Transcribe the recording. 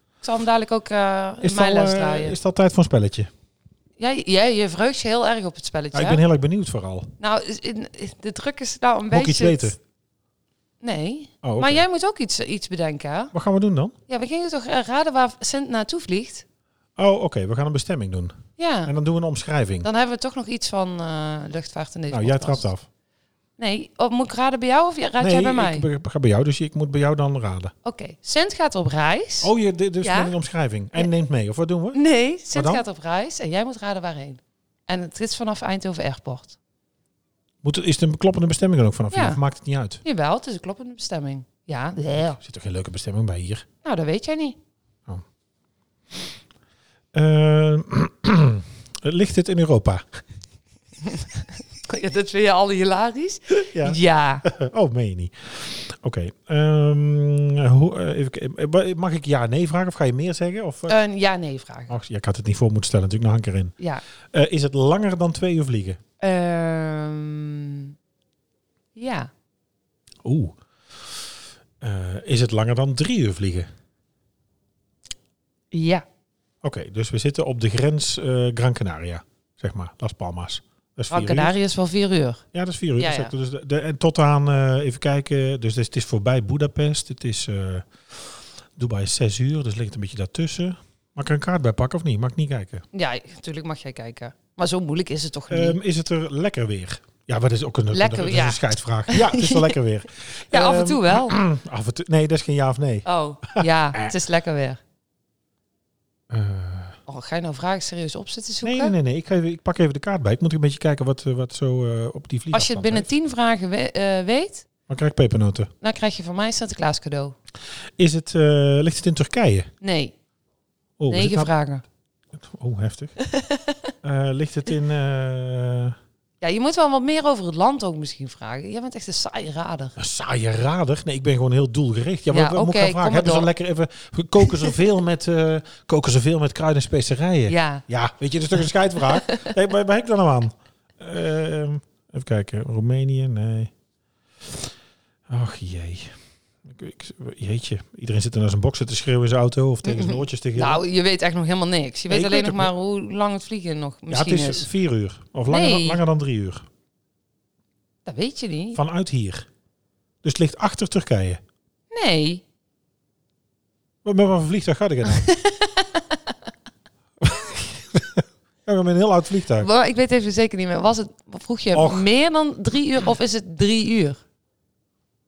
Ik zal hem dadelijk ook eh Is in het al, mijn les eh, draaien. is het al tijd voor een spelletje? Jij, jij, je verheugt je heel erg op het spelletje. Ja, ik hè? ben heel erg benieuwd vooral. Nou, is- in- is- de druk is nou een Moet ik iets beetje... weten? Nee. Oh, oké. Maar jij moet ook iets, iets bedenken. hè? Wat gaan we doen dan? Ja, we gingen toch eh, raden waar Sint naartoe vliegt? Oh, oké. we gaan een bestemming doen. Ja. En dan doen we een omschrijving. Dan hebben we toch nog iets van eh, luchtvaart in deze nou, jij podcast. trapt af. Nee, oh, moet ik raden bij jou of raad jij bij mij? ik Oké, be- ga bij jou, dus ik moet bij jou dan raden. Sint gaat op reis. Oh, je, dit is Ja? gewoon een omschrijving. En neemt mee, of wat doen we? Nee, Maar Sint dan? gaat op reis en jij moet raden waarheen. En het is vanaf Eindhoven Airport. Moet, het- is de kloppende bestemming dan ook vanaf Ja. hier? Of maakt het niet uit? Jawel, het is een kloppende bestemming. Ja, Er Oh, zit toch geen leuke bestemming bij hier? nou dat weet jij niet. Eh, ligt dit in Europa? Ja, dat vind je al hilarisch. Ja. ja. Oh, meen je niet. Oké. ehm, hoe- eh, even kijken. Eh, mag ik ja, nee vragen of ga je meer zeggen? Of, eh, Een ja-nee vraag. Ach, ja, ik had het niet voor moeten stellen, natuurlijk nog een keer in. Ja. Eh, is het langer dan twee uur vliegen? Ehm, ja. Oeh. Eh, is het langer dan drie uur vliegen? Ja. Oké, dus we zitten op de grens eh, Gran Canaria, zeg maar, Las Palmas. Dat is Gran vier uur. Canaria is wel vier uur. Ja, dat is vier uur. Ja, exact. ja. Dus de, de- en tot aan, eh, even kijken, dus het is voorbij Budapest. Het is, eh, Dubai is zes uur, dus ligt een beetje daartussen. Mag ik er een kaart bij pakken of niet? Mag ik niet kijken. Ja, natuurlijk mag jij kijken. Maar zo moeilijk is het toch niet? Ehm, is het er lekker weer? Ja, maar dat is ook een, Lekker, dat is ja. een scheidvraag. Ja, het is wel lekker weer. ja, af en ehm, toe wel. Af en toe, nee, dat is geen ja of nee. Oh, ja, het is lekker weer. Eh, Oh, ga je nou vragen serieus op zitten zoeken? nee, nee, nee, nee. Ik, ga even, ik pak even de kaart bij. Ik moet een beetje kijken wat, eh, wat zo eh, op die vliegtuig Als je het binnen tien vragen we- eh, weet, Dan krijg ik pepernoten. dan krijg je van mij Sinterklaas cadeau. Is het, eh, ligt het in Turkije? Nee, Oh, we negen zitten aan- vragen. Oh, heftig. Eh, ligt het in... eh, Ja, je moet wel wat meer over het land ook misschien vragen. Jij bent echt een saaie rader. Een saaie rader. Nee, ik ben gewoon heel doelgericht. Ja, Ja, maar wat moet oké, ik gaan kom vragen? maar Hebben ze door. lekker even... Koken ze veel met, eh, koken ze veel met kruiden en specerijen? Ja, Ja, weet je, dat is toch een scheidvraag? nee, waar ben ik dan nou aan? Ehm, even kijken. Roemenië? Nee. Ach jee. Ik- ik- Jeetje, iedereen zit er naar zijn boksen te schreeuwen in zijn auto of tegen zijn oortjes te gillen. nou, je weet echt nog helemaal niks. Je Nee, weet ik alleen weet nog het maar hoe lang het vliegen nog ja, het misschien is, is. vier uur. Of langer, Nee. langer dan drie uur. Dat weet je niet. Vanuit hier. Dus het ligt achter Turkije. Nee. Maar met wat voor vliegtuig ga ik er dan? Ja, maar met een heel oud vliegtuig. Maar ik weet even zeker niet meer. Was het, vroeg je Och. meer dan drie uur of is het drie uur?